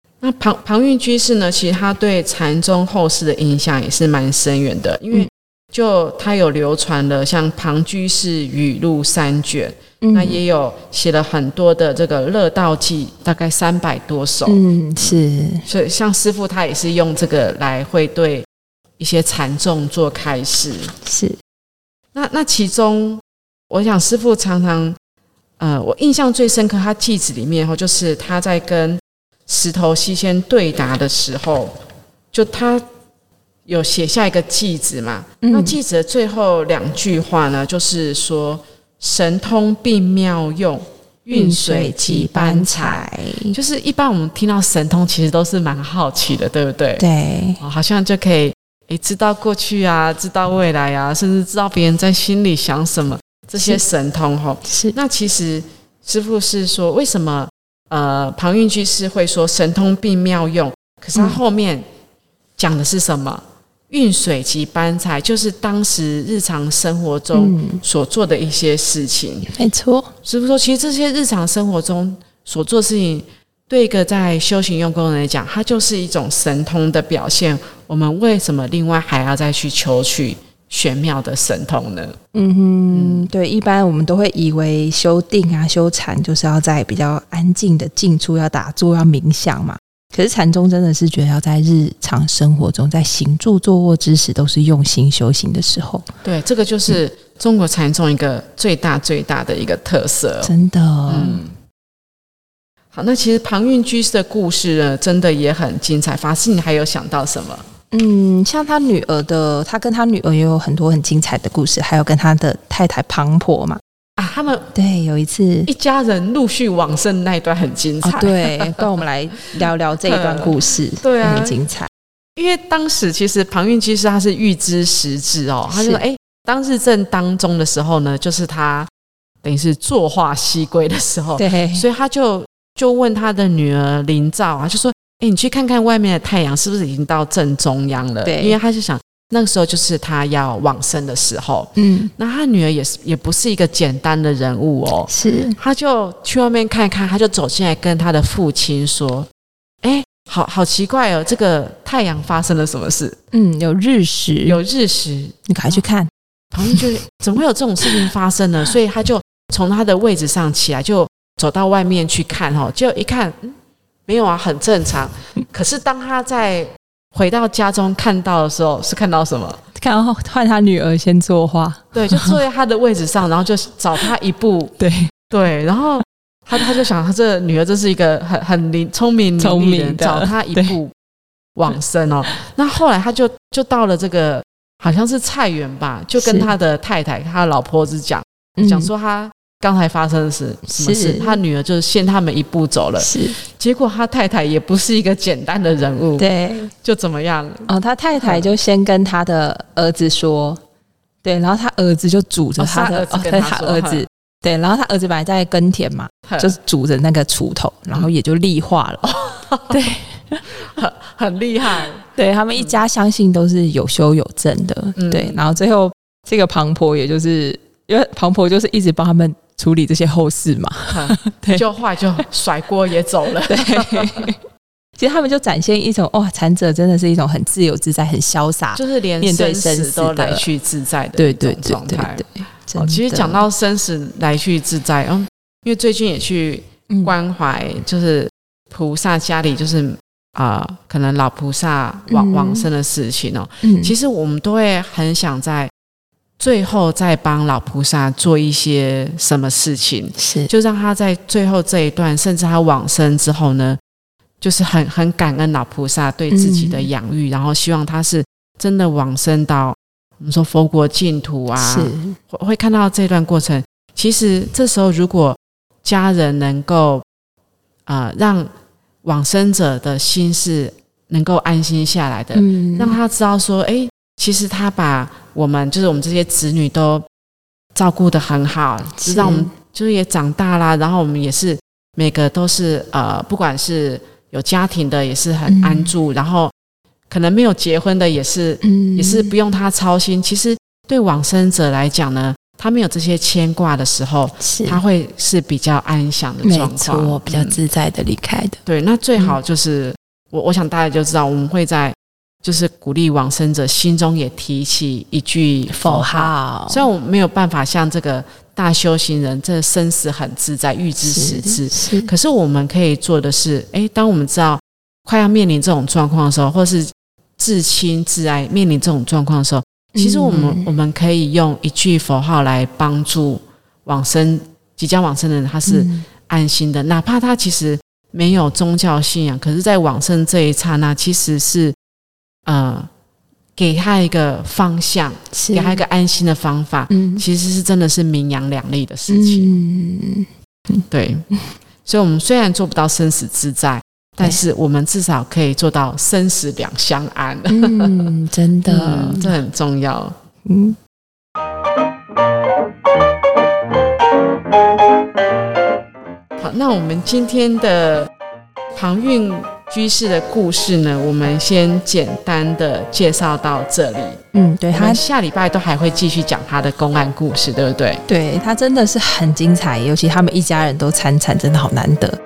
那庞庞韵居士呢，其实他对禅宗后世的影响也是蛮深远的，因为嗯就他有流传了像《庞居士语录》三卷，嗯那也有写了很多的这个《乐道记》，大概三百多首。嗯是所以像师傅他也是用这个来会对一些禅众做开示。是，那那其中，我想师傅常常，呃，我印象最深刻，他记子里面哦，就是他在跟石头西先对答的时候，就他有写下一个记子嘛。那嗯记子的最后两句话呢，就是说神通并妙用，运水即般才。，就是一般我们听到神通，其实都是蛮好奇的，对不对？对，哦，好像就可以诶知道过去啊，知道未来啊，甚至知道别人在心里想什么，这些神通哈、是那其实师傅是说，为什么呃庞韵居士会说神通并妙用？可是他嗯后面讲的是什么？运水及搬财，就是当时日常生活中嗯，所做的一些事情。没错，师傅说，其实这些日常生活中所做事情，对一个在修行用功的人来讲，它就是一种神通的表现。我们为什么另外还要再去求取玄妙的神通呢？嗯哼，对，一般我们都会以为修定啊、修禅就是要在比较安静的静处要打坐、要冥想嘛。可是禅宗真的是觉得要在日常生活中，在行住坐卧之时，都是用心修行的时候，对，这个就是中国禅宗一个最大最大的一个特色哦。真的，嗯，好，那其实庞韵居士的故事呢，真的也很精彩。法师，你还有想到什么？嗯，像他女儿的，他跟他女儿也有很多很精彩的故事，还有跟他的太太庞婆嘛，啊，他们对，有一次，一家人陆续往生那一段很精彩。哦，对，不然我们来聊聊这一段故 事，对啊很精彩，因为当时其实庞韵居士他是预知时至哦，他就说：“是哎，当日正当中的时候呢，就是他等于是坐化西归的时候，对，所以他就就问他的女儿林兆啊，就说：‘哎，你去看看外面的太阳是不是已经到正中央了？’对因为他就想那个时候就是他要往生的时候。嗯，那他女儿也是也不是一个简单的人物哦，是，他就去外面看一看，他就走进来跟他的父亲说：‘哎，好好奇怪哦，这个太阳发生了什么事？’嗯，有日食，有日食，你赶快去看。旁边就是怎么会有这种事情发生呢？所 以他就从他的位置上起来，就走到外面去看哦，结果一看，嗯，没有啊，很正常。可是当他在回到家中看到的时候，是看到什么？看后换他女儿先作画，对，就坐在他的位置上，然后就找他一步，对，对，然后他他就想，他这个女儿真是一个很很灵聪明伶俐聪明人的找他一对步往生哦。那后来他就就到了这个好像是菜园吧，就跟是他的太太、他的老婆子讲，嗯讲说他刚才发生的事什么事，是他女儿就是先他们一步走了，是结果他太太也不是一个简单的人物，对就怎么样？哦，他太太就先跟他的儿子说，对，然后他儿子就拄着哦他的是他儿子跟对他他说嗯儿哈子，对，然后他儿子本来在耕田嘛，呵嗯哦 就是拄着那个锄头，然后也就立化了，对，很 很厉害。对他们一家相信都是有修有证的，嗯对。然后最后这个庞婆，也就是因为庞婆就是一直帮他们处理这些后事嘛，对就后来就甩锅也走 了。对。其实他们就展现一种哇，残者真的是一种很自由自在、很潇洒，就是连面对生生死死都的来去自在的对一种对对状对态。对。哦，其实真的讲到生死来去自在，嗯，因为最近也去嗯关怀，就是菩萨家里，就是啊、呃可能老菩萨往嗯往生的事情哦。嗯其实我们都会很想在最后再帮老菩萨做一些什么事情，是就让他在最后这一段，甚至他往生之后呢，就是很很感恩老菩萨对自己的嗯养育，然后希望他是真的往生到我们说佛国净土啊，是会会看到这段过程。其实这时候，如果家人能够呃让往生者的心是能够安心下来的，嗯让他知道说，哎，其实他把我们就是我们这些子女都照顾得很好，是知道我们就是也长大啦，然后我们也是每个都是呃，不管是有家庭的也是很嗯安住，然后可能没有结婚的也是嗯也是不用他操心。其实对往生者来讲呢，他没有这些牵挂的时候，是他会是比较安详的没状况，错，比较嗯自在的离开的，对，那最好就是、我，我想大家就知道，我们会在就是鼓励往生者心中也提起一句佛佛号。号虽然我们没有办法像这个大修行人，这生死很自在，欲知时至，是是可是我们可以做的是，诶，当我们知道快要面临这种状况的时候，或是至亲至爱面临这种状况的时候，其实我们、嗯我们可以用一句佛号来帮助往生即将往生的人，他是。嗯安心的，哪怕他其实没有宗教信仰，可是，在往生这一刹那，其实是呃，给他一个方向，是给他一个安心的方法，嗯其实是真的是名扬两利的事情。 嗯对，所以我们虽然做不到生死自在，但是我们至少可以做到生死两相安。嗯，真的，嗯， 这很重要。嗯，好，那我们今天的庞韵居士的故事呢，我们先简单的介绍到这里。嗯，对我他们下礼拜都还会继续讲他的公案故事，对不对？对他真的是很精彩，尤其他们一家人都参禅，真的好难得。